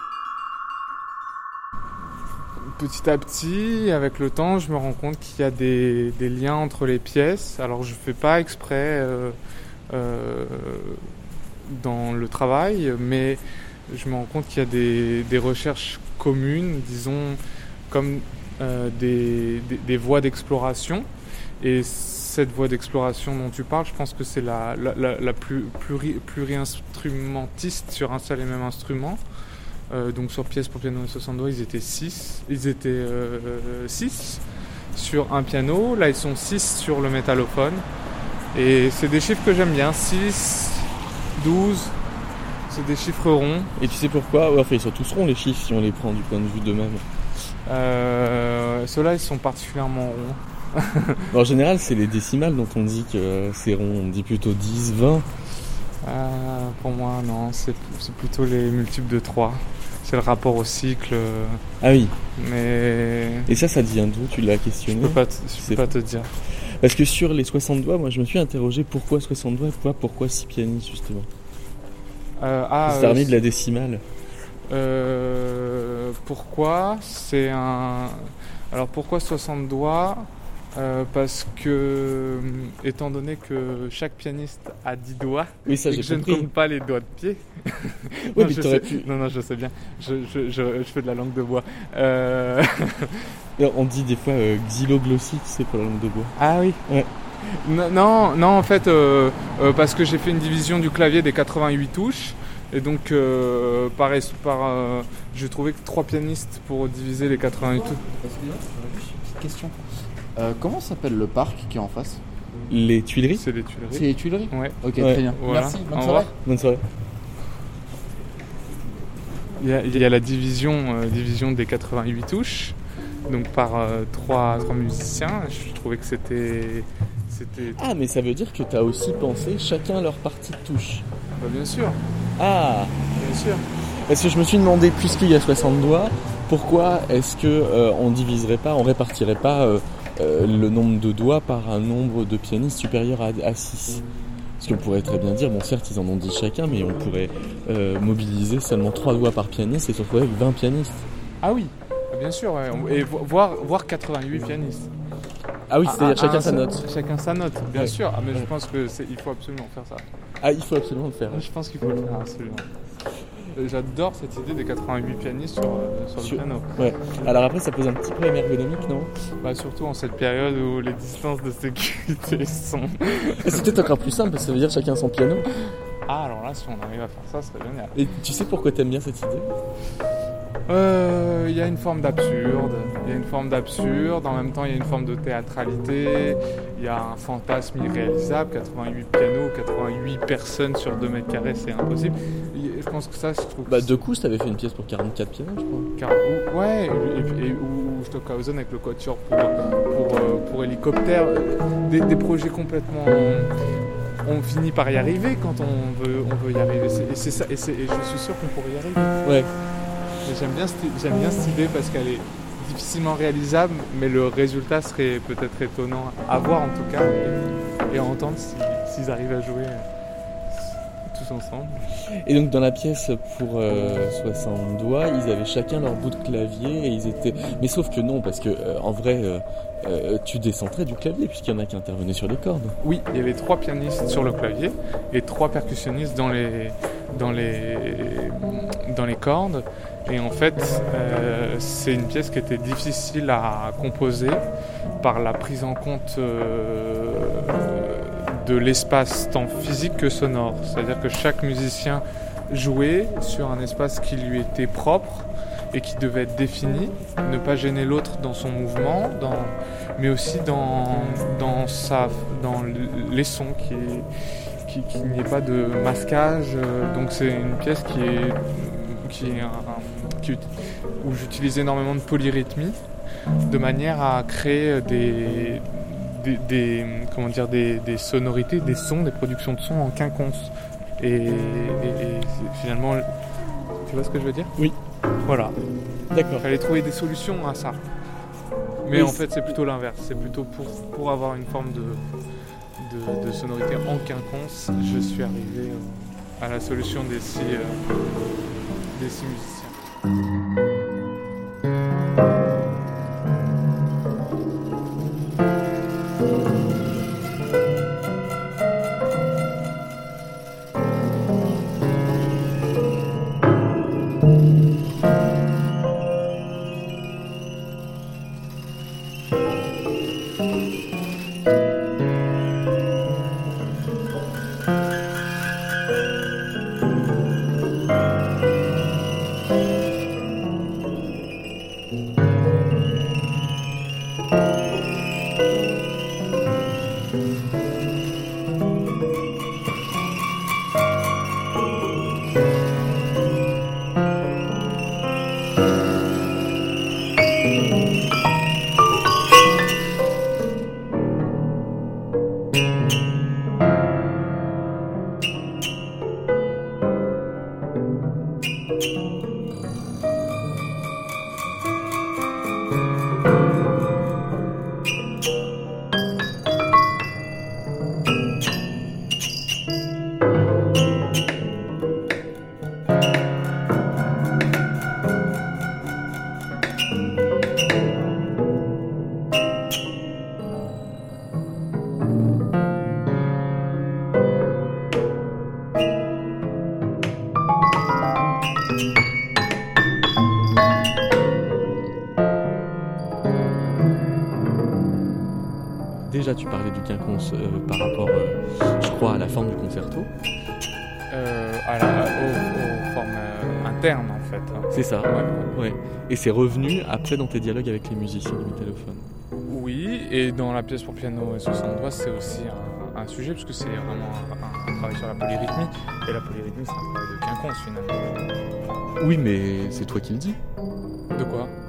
Petit à petit, avec le temps, je me rends compte qu'il y a des, liens entre les pièces. Alors je fais pas exprès euh, euh, dans le travail, mais je me rends compte qu'il y a des, recherches communes, disons, comme euh, des, voies d'exploration. Et cette voie d'exploration dont tu parles, je pense que c'est la, plus pluri, sur un seul et même instrument. Euh, donc sur pièce pour piano et 62, ils étaient 6. Ils étaient 6 sur un piano. Là, ils sont 6 sur le métallophone. Et c'est des chiffres que j'aime bien. 6, 12, c'est des chiffres ronds. Et tu sais pourquoi? Ouais, Enfin, ils sont tous ronds les chiffres si on les prend du point de vue d'eux-mêmes. Euh, Ceux-là, ils sont particulièrement ronds. en général, c'est les décimales dont on dit que c'est rond. On dit plutôt 10, 20. Euh, pour moi, non, c'est plutôt les multiples de 3. C'est le rapport au cycle. Ah oui. Mais. Et ça, ça vient d'où Tu l'as questionné Je peux pas te, je peux pas te dire. Parce que sur les 60 doigts, moi je me suis interrogé pourquoi 60 doigts et pourquoi, pourquoi 6 pianistes justement Euh, ah, C'est euh, de la décimale. Euh, pourquoi C'est un. Alors pourquoi 60 doigts Euh, Parce que, euh, étant donné que chaque pianiste a 10 doigts, Oui, ça, et que je compris. ne compte pas les doigts de pied. Oui, non, mais je sais- pu- non, non, je sais bien. Je, je, je, je fais de la langue de bois. Euh, On dit des fois euh, xyloglossite, c'est pour la langue de bois. Ah oui Ouais. Non, non, en fait, euh, euh, parce que j'ai fait une division du clavier des 88 touches. Et donc, euh, par, par, euh, j'ai trouvé que trois pianistes pour diviser les 88 touches. Excusez-moi, j'aurais juste une petite question. Euh, comment s'appelle le parc qui est en face? Les Tuileries? C'est les Tuileries. C'est les Tuileries? Ouais. Ok, Ouais. très bien. Voilà. Merci, bonne Au soirée. revoir. Bonne soirée. Il y a, il y a la division, euh, division des 88 touches, donc par euh, trois, trois musiciens. Je trouvais que c'était. c'était Ah, mais ça veut dire que t'as aussi pensé chacun leur partie de touche. bah, bien sûr, Ah bien sûr. Parce que je me suis demandé, puisqu'il y a 60 doigts, pourquoi est-ce que euh, on diviserait pas, on répartirait pas euh, le nombre de doigts par un nombre de pianistes supérieur à, à 6 Parce qu'on pourrait très bien dire, bon certes ils en ont 10 chacun, mais on pourrait euh, mobiliser seulement 3 doigts par pianiste et se retrouver avec 20 pianistes. Ah oui, bien sûr, ouais. Et vo- voir, voir 88 pianistes. Ah oui, c'est-à-dire Ah, chacun ah, sa ça- note. Chacun sa note, bien Ouais. sûr. Ah, mais je pense que c'est, il faut absolument faire ça. Ah, il faut absolument le faire. Je pense qu'il faut le faire absolument. Euh, J'adore cette idée des 88 pianistes sur, euh, sur le piano. Ouais. Alors après, ça pose un petit problème ergonomique, non? Bah, surtout en cette période où les distances de sécurité sont. C'est peut-être encore plus simple, parce que ça veut dire chacun son piano. Ah, alors là, si on arrive à faire ça, ce serait génial. Et tu sais pourquoi t'aimes bien cette idée? Euh, Il y a une forme d'absurde. Il y a une forme d'absurde. En même temps, il y a une forme de théâtralité. Il y a un fantasme irréalisable. 88 pianos, 88 personnes sur 2 mètres carrés, c'est impossible. Il- je pense que ça, je trouve. Bah, de coups, t'avais fait une pièce pour 44 pianos, je crois. Car, ou- ouais, et, et- et- ou Stockhausen avec le quatuor pour, pour, euh, pour hélicoptère, euh, des, des projets complètement. On finit par y arriver quand on veut, on veut y arriver. Et, c'est ça, et, je suis sûr qu'on pourrait y arriver. Ouais. J'aime bien, cette- j'aime bien cette idée parce qu'elle est difficilement réalisable, mais le résultat serait peut-être étonnant à voir en tout cas et, et à entendre si- s'ils arrivent à jouer tous ensemble. Et donc dans la pièce pour euh, 60 doigts, ils avaient chacun leur bout de clavier et ils étaient. Mais sauf que non, parce que euh, en vrai, euh, euh, tu décentrais du clavier puisqu'il y en a qui intervenaient sur les cordes. Oui, il y avait trois pianistes sur le clavier et trois percussionnistes dans les, dans les, dans les cordes. Et en fait, euh, c'est une pièce qui était difficile à composer par la prise en compte euh, de l'espace tant physique que sonore. C'est-à-dire que chaque musicien jouait sur un espace qui lui était propre et qui devait être défini, ne pas gêner l'autre dans son mouvement, dans, mais aussi dans, dans, sa, dans les sons, qui qui- n'y ait pas de masquage. Donc c'est une pièce qui est, qui est un- qui- où j'utilise énormément de polyrythmie, de manière à créer des, des, des- comment dire, des, des sonorités, des sons, des productions de sons en quinconce. Et, et- et finalement, tu vois ce que je veux dire? Oui. Voilà. D'accord. Fallait trouver des solutions à ça. Mais Oui, en fait, c'est plutôt l'inverse. C'est plutôt pour, pour avoir une forme de, de, de sonorité en quinconce, je suis arrivé euh, à la solution des six, euh, des six musiciens. C'est ça. Ouais. Ouais. Et c'est revenu après dans tes dialogues avec les musiciens du métallophone. Oui, et dans la pièce pour piano et 60 doigts, c'est aussi un, un sujet, parce que c'est vraiment un, un travail sur la polyrythmie. Et la polyrythmie, c'est un travail de quinconce, finalement. Oui, mais c'est toi qui le dis. De quoi?